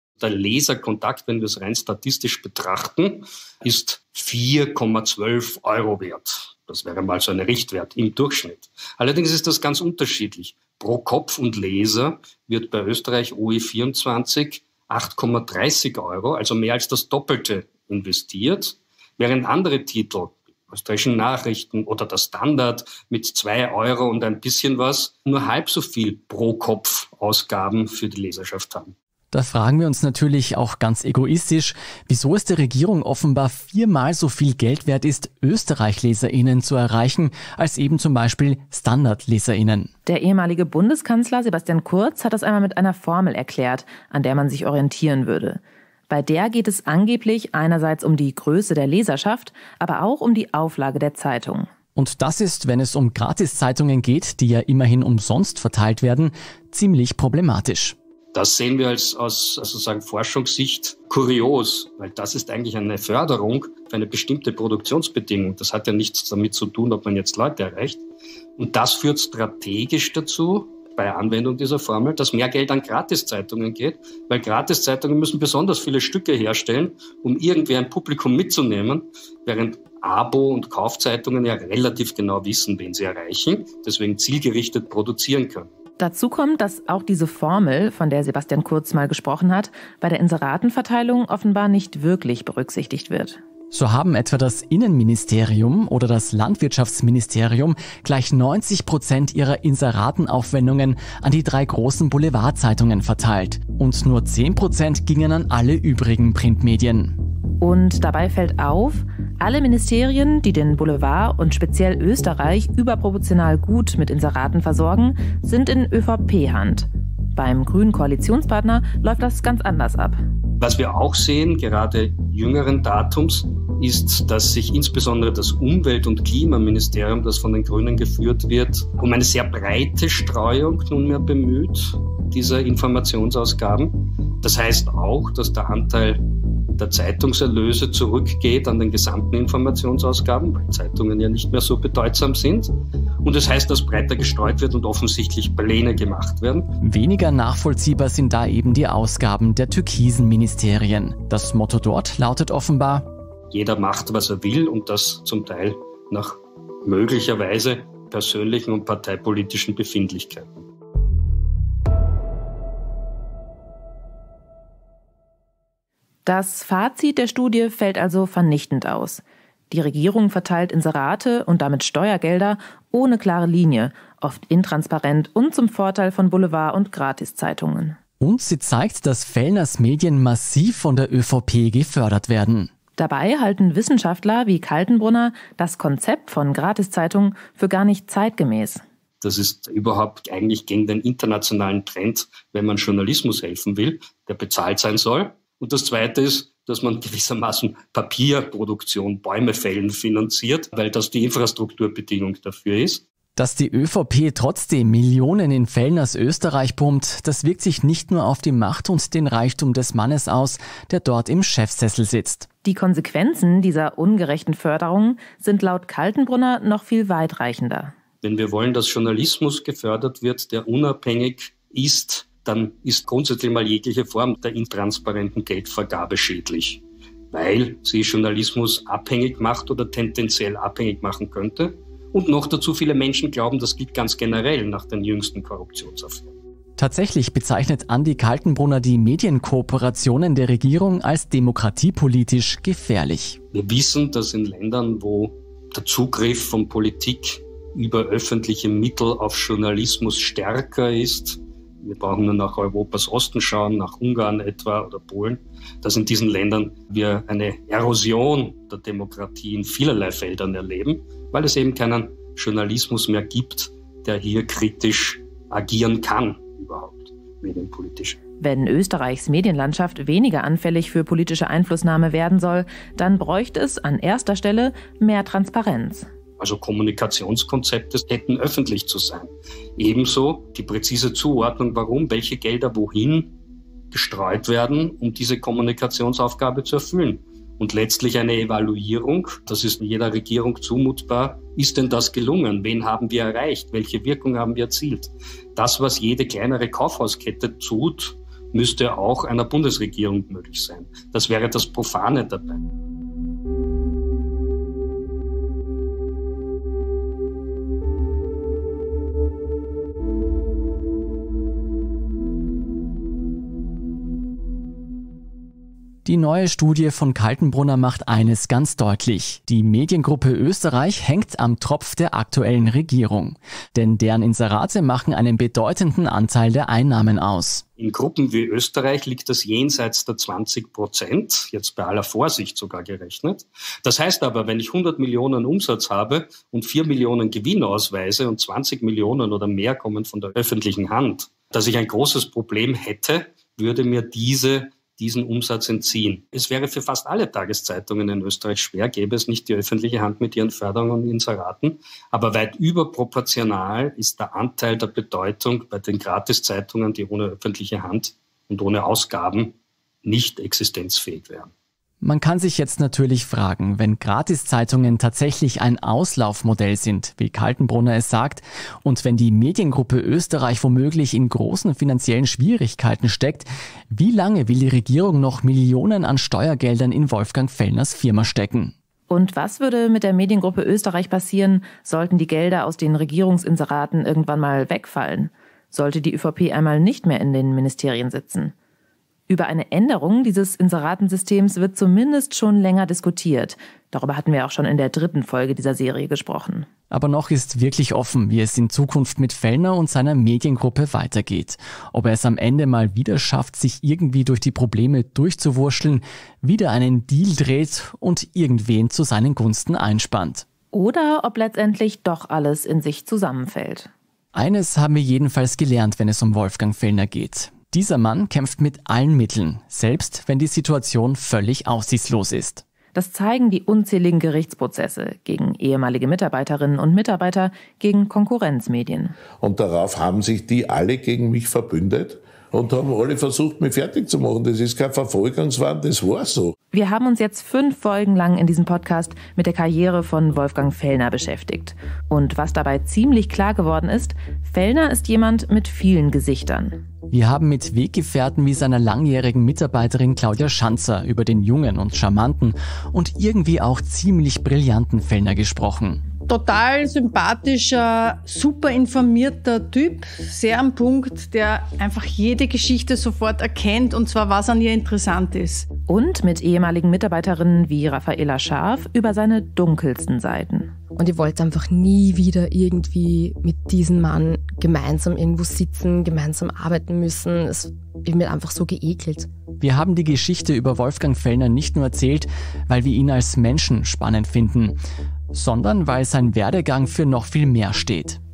Der Leserkontakt, wenn wir es rein statistisch betrachten, ist 4,12 Euro wert. Das wäre mal so ein Richtwert im Durchschnitt. Allerdings ist das ganz unterschiedlich. Pro Kopf und Leser wird bei Österreich OE24 8,30 Euro, also mehr als das Doppelte investiert, während andere Titel österreichischen Nachrichten oder der Standard mit zwei Euro und ein bisschen was nur halb so viel pro Kopf Ausgaben für die Leserschaft haben. Da fragen wir uns natürlich auch ganz egoistisch, wieso es der Regierung offenbar viermal so viel Geld wert ist, Österreich-LeserInnen zu erreichen, als eben zum Beispiel Standard-LeserInnen. Der ehemalige Bundeskanzler Sebastian Kurz hat das einmal mit einer Formel erklärt, an der man sich orientieren würde. Bei der geht es angeblich einerseits um die Größe der Leserschaft, aber auch um die Auflage der Zeitung. Und das ist, wenn es um Gratiszeitungen geht, die ja immerhin umsonst verteilt werden, ziemlich problematisch. Das sehen wir als, aus sozusagen Forschungssicht kurios, weil das ist eigentlich eine Förderung für eine bestimmte Produktionsbedingung. Das hat ja nichts damit zu tun, ob man jetzt Leute erreicht. Und das führt strategisch dazu, bei Anwendung dieser Formel, dass mehr Geld an Gratiszeitungen geht, weil Gratiszeitungen müssen besonders viele Stücke herstellen, um irgendwie ein Publikum mitzunehmen, während Abo- und Kaufzeitungen ja relativ genau wissen, wen sie erreichen, deswegen zielgerichtet produzieren können. Dazu kommt, dass auch diese Formel, von der Sebastian Kurz mal gesprochen hat, bei der Inseratenverteilung offenbar nicht wirklich berücksichtigt wird. So haben etwa das Innenministerium oder das Landwirtschaftsministerium gleich 90 Prozent ihrer Inseratenaufwendungen an die drei großen Boulevardzeitungen verteilt. Und nur 10 Prozent gingen an alle übrigen Printmedien. Und dabei fällt auf, alle Ministerien, die den Boulevard und speziell Österreich überproportional gut mit Inseraten versorgen, sind in ÖVP-Hand. Beim grünen Koalitionspartner läuft das ganz anders ab. Was wir auch sehen, gerade jüngeren Datums, ist, dass sich insbesondere das Umwelt- und Klimaministerium, das von den Grünen geführt wird, um eine sehr breite Streuung nunmehr bemüht, dieser Informationsausgaben. Das heißt auch, dass der Anteil der Zeitungserlöse zurückgeht an den gesamten Informationsausgaben, weil Zeitungen ja nicht mehr so bedeutsam sind. Und es das heißt, dass breiter gestreut wird und offensichtlich Pläne gemacht werden. Weniger nachvollziehbar sind da eben die Ausgaben der türkisen Ministerien. Das Motto dort lautet offenbar, jeder macht, was er will und das zum Teil nach möglicherweise persönlichen und parteipolitischen Befindlichkeiten. Das Fazit der Studie fällt also vernichtend aus. Die Regierung verteilt Inserate und damit Steuergelder ohne klare Linie, oft intransparent und zum Vorteil von Boulevard- und Gratiszeitungen. Und sie zeigt, dass Fellners Medien massiv von der ÖVP gefördert werden. Dabei halten Wissenschaftler wie Kaltenbrunner das Konzept von Gratiszeitungen für gar nicht zeitgemäß. Das ist überhaupt eigentlich gegen den internationalen Trend, wenn man Journalismus helfen will, der bezahlt sein soll. Und das Zweite ist, dass man gewissermaßen Papierproduktion, Bäume fällen finanziert, weil das die Infrastrukturbedingung dafür ist. Dass die ÖVP trotzdem Millionen in Fällen aus Österreich pumpt, das wirkt sich nicht nur auf die Macht und den Reichtum des Mannes aus, der dort im Chefsessel sitzt. Die Konsequenzen dieser ungerechten Förderung sind laut Kaltenbrunner noch viel weitreichender. Wenn wir wollen, dass Journalismus gefördert wird, der unabhängig ist, dann ist grundsätzlich mal jegliche Form der intransparenten Geldvergabe schädlich, weil sie Journalismus abhängig macht oder tendenziell abhängig machen könnte und noch dazu viele Menschen glauben, das gilt ganz generell nach den jüngsten Korruptionsaffären. Tatsächlich bezeichnet Andi Kaltenbrunner die Medienkooperationen der Regierung als demokratiepolitisch gefährlich. Wir wissen, dass in Ländern, wo der Zugriff von Politik über öffentliche Mittel auf Journalismus stärker ist, wir brauchen nur nach Europas Osten schauen, nach Ungarn etwa oder Polen, dass in diesen Ländern wir eine Erosion der Demokratie in vielerlei Feldern erleben, weil es eben keinen Journalismus mehr gibt, der hier kritisch agieren kann, überhaupt medienpolitisch. Wenn Österreichs Medienlandschaft weniger anfällig für politische Einflussnahme werden soll, dann bräuchte es an erster Stelle mehr Transparenz. Also Kommunikationskonzepte hätten öffentlich zu sein. Ebenso die präzise Zuordnung, warum welche Gelder wohin gestreut werden, um diese Kommunikationsaufgabe zu erfüllen. Und letztlich eine Evaluierung, das ist jeder Regierung zumutbar. Ist denn das gelungen? Wen haben wir erreicht? Welche Wirkung haben wir erzielt? Das, was jede kleinere Kaufhauskette tut, müsste auch einer Bundesregierung möglich sein. Das wäre das Profane dabei. Die neue Studie von Kaltenbrunner macht eines ganz deutlich. Die Mediengruppe Österreich hängt am Tropf der aktuellen Regierung. Denn deren Inserate machen einen bedeutenden Anteil der Einnahmen aus. In Gruppen wie Österreich liegt das jenseits der 20 Prozent, jetzt bei aller Vorsicht sogar gerechnet. Das heißt aber, wenn ich 100 Millionen Umsatz habe und 4 Millionen Gewinn ausweise und 20 Millionen oder mehr kommen von der öffentlichen Hand, dass ich ein großes Problem hätte, würde mir diese diesen Umsatz entziehen. Es wäre für fast alle Tageszeitungen in Österreich schwer, gäbe es nicht die öffentliche Hand mit ihren Förderungen und Inseraten. Aber weit überproportional ist der Anteil der Bedeutung bei den Gratiszeitungen, die ohne öffentliche Hand und ohne Ausgaben nicht existenzfähig wären. Man kann sich jetzt natürlich fragen, wenn Gratiszeitungen tatsächlich ein Auslaufmodell sind, wie Kaltenbrunner es sagt, und wenn die Mediengruppe Österreich womöglich in großen finanziellen Schwierigkeiten steckt, wie lange will die Regierung noch Millionen an Steuergeldern in Wolfgang Fellners Firma stecken? Und was würde mit der Mediengruppe Österreich passieren, sollten die Gelder aus den Regierungsinseraten irgendwann mal wegfallen? Sollte die ÖVP einmal nicht mehr in den Ministerien sitzen? Über eine Änderung dieses Inseratensystems wird zumindest schon länger diskutiert. Darüber hatten wir auch schon in der dritten Folge dieser Serie gesprochen. Aber noch ist wirklich offen, wie es in Zukunft mit Fellner und seiner Mediengruppe weitergeht. Ob er es am Ende mal wieder schafft, sich irgendwie durch die Probleme durchzuwurschteln, wieder einen Deal dreht und irgendwen zu seinen Gunsten einspannt. Oder ob letztendlich doch alles in sich zusammenfällt. Eines haben wir jedenfalls gelernt, wenn es um Wolfgang Fellner geht. Dieser Mann kämpft mit allen Mitteln, selbst wenn die Situation völlig aussichtslos ist. Das zeigen die unzähligen Gerichtsprozesse gegen ehemalige Mitarbeiterinnen und Mitarbeiter, gegen Konkurrenzmedien. Und darauf haben sich die alle gegen mich verbündet und haben alle versucht, mich fertig zu machen. Das ist kein Verfolgungswahn, das war so. Wir haben uns jetzt fünf Folgen lang in diesem Podcast mit der Karriere von Wolfgang Fellner beschäftigt. Und was dabei ziemlich klar geworden ist, Fellner ist jemand mit vielen Gesichtern. Wir haben mit Weggefährten wie seiner langjährigen Mitarbeiterin Claudia Schanzer über den jungen und charmanten und irgendwie auch ziemlich brillanten Fellner gesprochen total sympathischer, super informierter Typ, sehr am Punkt, der einfach jede Geschichte sofort erkennt und zwar was an ihr interessant ist. Und mit ehemaligen Mitarbeiterinnen wie Raffaela Scharf über seine dunkelsten Seiten. Und ich wollte einfach nie wieder irgendwie mit diesem Mann gemeinsam irgendwo sitzen, gemeinsam arbeiten müssen. Es bin mir einfach so geekelt. Wir haben die Geschichte über Wolfgang Fellner nicht nur erzählt, weil wir ihn als Menschen spannend finden, sondern weil sein Werdegang für noch viel mehr steht.